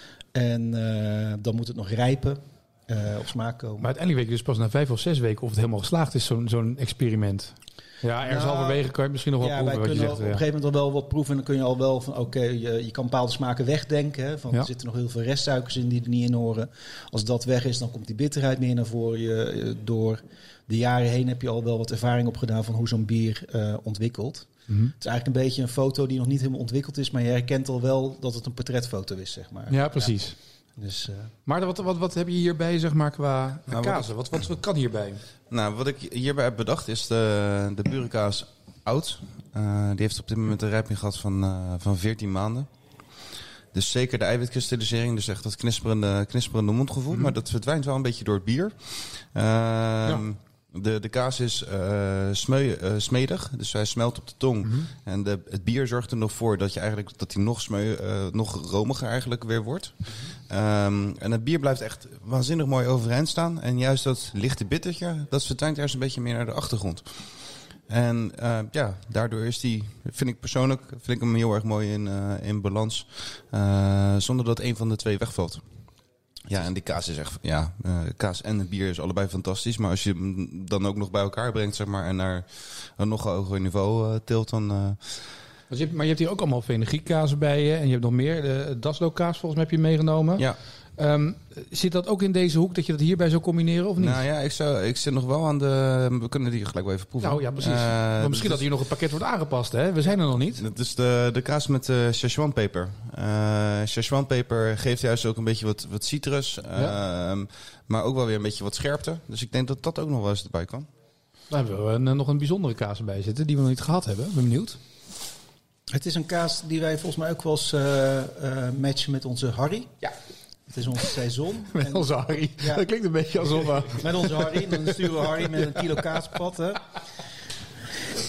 En eh, dan moet het nog rijpen, eh, op smaak komen. Maar uiteindelijk weet je dus pas na vijf of zes weken of het helemaal geslaagd is, zo'n zo'n experiment. Ja, ergens Nou, halverwege kan je misschien nog wel ja, wij proeven wat je zegt. op een gegeven moment al wel wat proeven. En dan kun je al wel van, oké, je, je kan bepaalde smaken wegdenken. Hè, van, Ja. Er zitten nog heel veel restsuikers in die er niet in horen. Als dat weg is, dan komt die bitterheid meer naar voren. Je, eh, door de jaren heen heb je al wel wat ervaring opgedaan van hoe zo'n bier eh, ontwikkelt. Mhm. Het is eigenlijk een beetje een foto die nog niet helemaal ontwikkeld is. Maar je herkent al wel dat het een portretfoto is, zeg maar. Ja, precies. Dus, eh, Maar wat, wat, wat heb je hierbij, zeg maar, qua Nou, kazen? Wat, wat, wat kan hierbij? Nou, wat ik hierbij heb bedacht is de, de burenkaas oud. Eh, die heeft op dit moment een rijping gehad van, eh, van 14 maanden. Dus zeker de eiwitkristallisering, dus echt dat knisperende, knisperende mondgevoel. Mhm. Maar dat verdwijnt wel een beetje door het bier. Ehm, de, de kaas is smeu, eh, smedig, dus hij smelt op de tong. Mhm. En de, het bier zorgt er nog voor dat, je eigenlijk, dat hij nog, smeu, eh, nog romiger eigenlijk weer wordt. Ehm, en het bier blijft echt waanzinnig mooi overeind staan. En juist dat lichte bittertje, dat verdwijnt ergens een beetje meer naar de achtergrond. En ja, daardoor is die, vind ik persoonlijk, vind ik hem heel erg mooi in, in balans. zonder dat een van de twee wegvalt. Ja, en die kaas is echt, ja, eh, kaas en het bier is allebei fantastisch. Maar als je hem dan ook nog bij elkaar brengt, zeg maar, en naar een nog hoger niveau eh, tilt, dan... eh, maar je hebt hier ook allemaal fenugriekkazen bij je. En je hebt nog meer. De Daslo-kaas volgens mij heb je meegenomen. ja, Ehm, zit dat ook in deze hoek dat je dat hierbij zou combineren of niet? nou ja, ik, zou, ik zit nog wel aan de... We kunnen die gelijk wel even proeven. Nou ja, precies. Eh, Want misschien dat hier nog het pakket wordt aangepast, hè? We zijn er nog niet. Dat is de, de kaas met de Szechuan-peper. Eh Szechuan-peper geeft juist ook een beetje wat, wat citrus. Ja. ehm, maar ook wel weer een beetje wat scherpte. Dus ik denk dat dat ook nog wel eens erbij kan. Daar hebben we een, nog een bijzondere kaas bij zitten die we nog niet gehad hebben. Ben benieuwd. Het is een kaas die wij volgens mij ook wel eens eh, eh, matchen met onze Harry. Ja. Het is onze seizoen. Met En- onze Harry. Ja. Dat klinkt een beetje alsof... Met onze Harry. Dan sturen we Harry met een kilo kaas op pad. Hè.